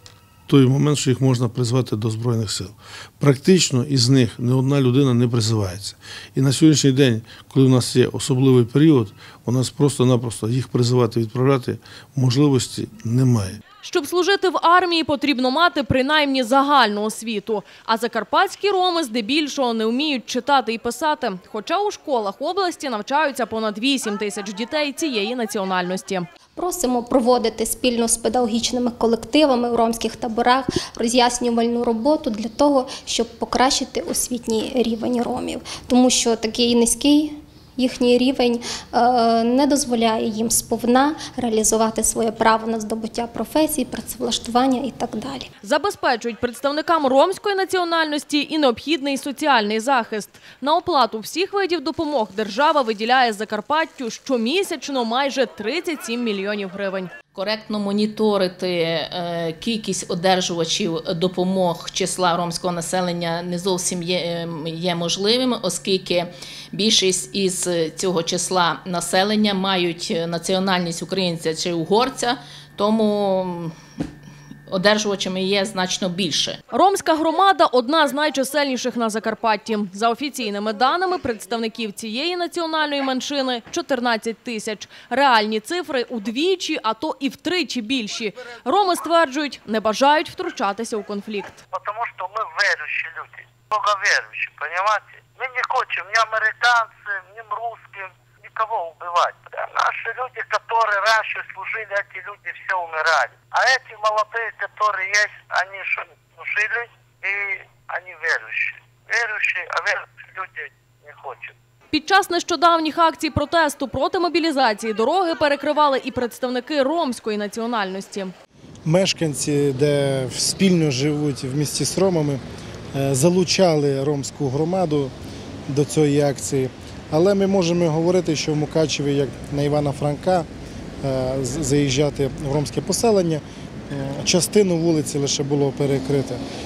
той момент, що їх можна призвати до Збройних сил. Практично із них не одна людина не призивається. І на сьогоднішній день, коли у нас є особливий період, у нас просто-напросто їх призивати, відправляти можливості немає. Щоб служити в армії, потрібно мати принаймні загальну освіту. А закарпатські роми здебільшого не вміють читати і писати. Хоча у школах області навчаються понад 8 тисяч дітей цієї національності. Просимо проводити спільно з педагогічними колективами в ромських таборах роз'яснювальну роботу для того, щоб покращити освітній рівень ромів, тому що такий низький. Їхній рівень е, не дозволяє їм сповна реалізувати своє право на здобуття професії, працевлаштування і так далі. Забезпечують представникам ромської національності і необхідний соціальний захист. На оплату всіх видів допомог держава виділяє Закарпаттю щомісячно майже 37 мільйонів гривень. Коректно моніторити е, кількість одержувачів допомог числа ромського населення не зовсім є, е, є можливим, оскільки більшість із цього числа населення мають національність українця чи угорця, тому одержувачами є значно більше. Ромська громада – одна з найчисельніших на Закарпатті. За офіційними даними представників цієї національної меншини – 14 тисяч. Реальні цифри удвічі, а то і втричі більші. Роми стверджують, не бажають втручатися у конфлікт. потому что мы верующие люди, боговерующие, понимаете? Мы не хотим ни американцам, ни русским никого убивать. Наши люди, который раньше служили, эти люди все умирали. А эти молодые, которые есть, они служили, и они верующие. Верующие, а верующие люди не хотят. Під час нещодавніх акцій протесту проти мобілізації дороги перекривали і представники ромської національності. Мешканці, де спільно живуть в місті з Ромами, е, залучали ромську громаду до цієї акції. Але ми можемо говорити, що в Мукачеві, як на Івана Франка, заїжджати в ромське поселення, е, частину вулиці лише було перекрите.